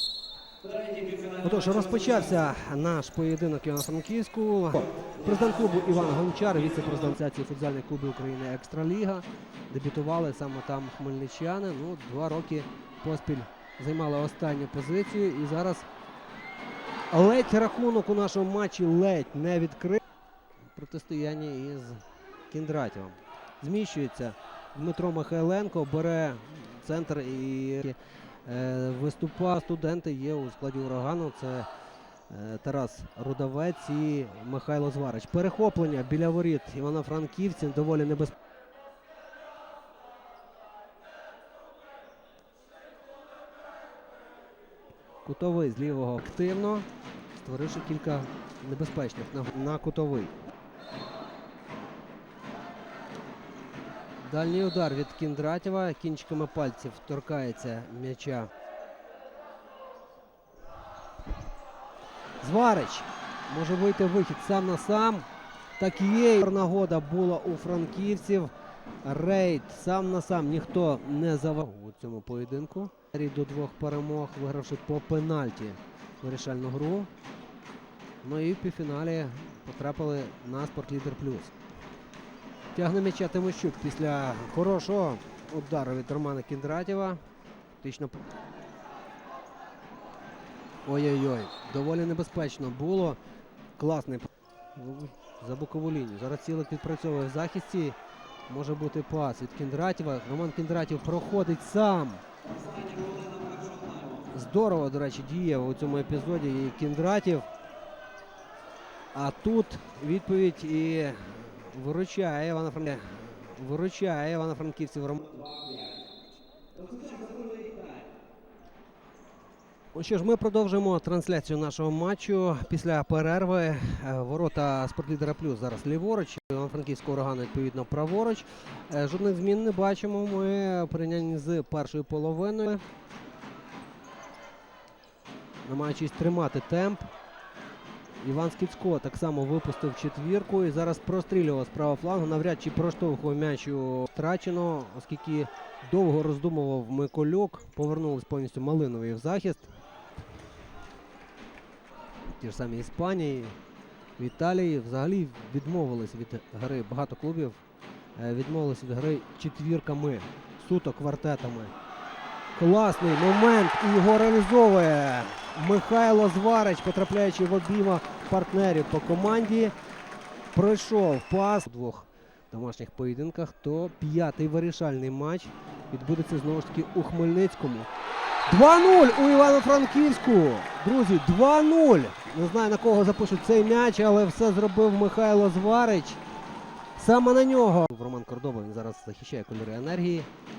Отож, розпочався наш поєдинок Івано-Франківську. Президент клубу Іван Гончар, віце-президент Асоціації футзальних клубів України Екстраліга. Дебютували саме там хмельничани. Ну, два роки поспіль займали останню позицію. І зараз ледь рахунок у нашому матчі ледь не відкрив. Протистояння із Кіндратєвим. Зміщується Дмитро Михайленко, бере центр і е, виступа студенти є у складі урагану. Це е, Тарас Рудавець і Михайло Зварич. Перехоплення біля воріт Івано-Франківців доволі небезпечно. Кутовий з лівого активно, створивши кілька небезпечних на кутовий. Дальній удар від Кіндратєва. Кінчиками пальців торкається м'яча. Зварич може вийти вихід сам на сам. Так. Нагода була у франківців. Рейд сам на сам ніхто не завав у цьому поєдинку. Рід До двох перемог, вигравши по пенальті вирішальну гру. Ну і в півфіналі потрапили на Спортлідер Плюс. Тягне м'яча Тимощук після хорошого удару від Романа Кіндратєва. Фактично. Ой-ой-ой, доволі небезпечно було. Класний за бокову лінію. Зараз цілик відпрацьовує в захисті. Може бути пас від Кіндратєва. Роман Кіндратєв проходить сам. Здорово, до речі, діяв у цьому епізоді і Кіндратів. А тут відповідь і виручає Івана Франківців. Виручає Івана Франківців. Що ж, ми продовжуємо трансляцію нашого матчу після перерви. Е, Ворота спортлідера плюс зараз ліворуч. Іван Франківського урагану відповідно праворуч. Е, Жодних змін не бачимо. Ми порівнянні з першою половиною. Намагаючись тримати темп. Іван Скіцько так само випустив четвірку і зараз прострілював з правого флангу. Навряд чи проштовхував м'яч у втрачено, оскільки довго роздумував Микольок. Повернулись повністю Малиновий в захист. Ті ж самі Іспанії, в Італії взагалі відмовились від гри. Багато клубів е, відмовились від гри четвірками, суто квартетами. Класний момент і його реалізовує Михайло Зварич, потрапляючи в обійма партнерів по команді. Пройшов пас у двох домашніх поєдинках. То п'ятий вирішальний матч відбудеться знову ж таки у Хмельницькому. 2-0 у Івано-Франківську. Друзі, 2-0. Не знаю на кого запишуть цей м'яч, але все зробив Михайло Зварич. Саме на нього. Роман Кордоба він зараз захищає кольори енергії.